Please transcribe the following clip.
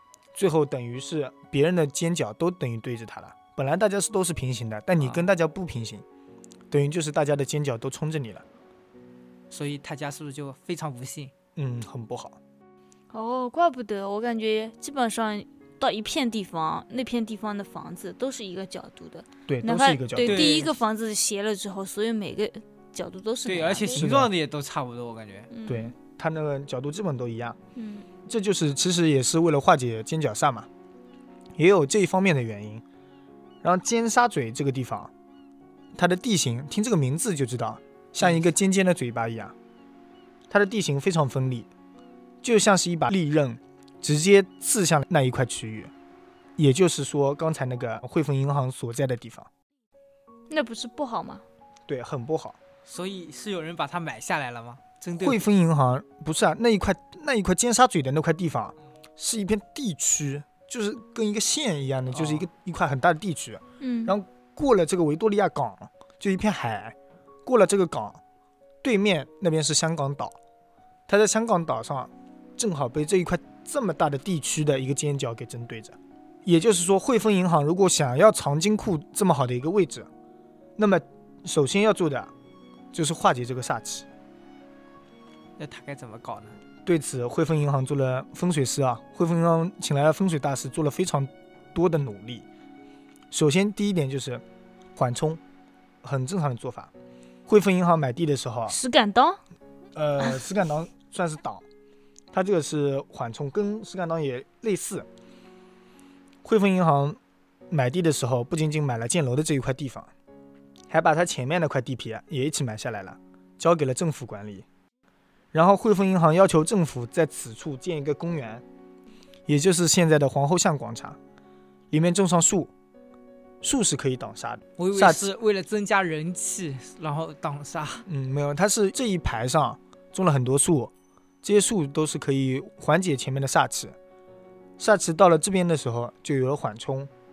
最后等于是别人的尖角都等于对着他了。本来大家是都是平行的，但你啊跟大家不平行，等于就是大家的尖角都冲着你了，所以他家是不是就非常不幸？嗯，很不好。哦，怪不得我感觉基本上到一片地方，那片地方的房子都是一个角度的，对，哪都怕是一个角度对。对第一个房子斜了之后，所以每个角度都是对，那样而且的是形的状的也都差不多，我感觉。嗯对，他那个角度基本都一样。嗯这就是其实也是为了化解尖角煞嘛，也有这一方面的原因。然后尖沙咀这个地方，它的地形听这个名字就知道，像一个尖尖的嘴巴一样，它的地形非常锋利，就像是一把利刃，直接刺向那一块区域，也就是说刚才那个汇丰银行所在的地方，那不是不好吗？对，很不好。所以是有人把它买下来了吗？针对汇丰银行不是啊，那一块那一块尖沙咀的那块地方，啊是一片地区，就是跟一个县一样的，就是一个、一块很大的地区。嗯，然后过了这个维多利亚港，就一片海，过了这个港，对面那边是香港岛，它在香港岛上正好被这一块这么大的地区的一个尖角给针对着。也就是说，汇丰银行如果想要藏金库这么好的一个位置，那么首先要做的啊就是化解这个煞气。那他该怎么搞呢？对此，汇丰银行做了风水师啊，汇丰银行请来了风水大师，做了非常多的努力。首先，第一点就是缓冲，很正常的做法。汇丰银行买地的时候啊，石敢当，呃，石敢当算是党，它这个是缓冲，跟石敢当也类似。汇丰银行买地的时候，不仅仅买了建楼的这一块地方，还把它前面那块地皮啊也一起买下来了，交给了政府管理。然后汇丰银行要求政府在此处建一个公园，也就是现在的皇后巷广场，里面种上树，树是可以挡沙的。我以下为是为了增加人气，然后挡杀。嗯，没有，它是这一排上种了很多树，这些树都是可以缓解前面的煞气。煞气到了这边的时候就有了缓冲，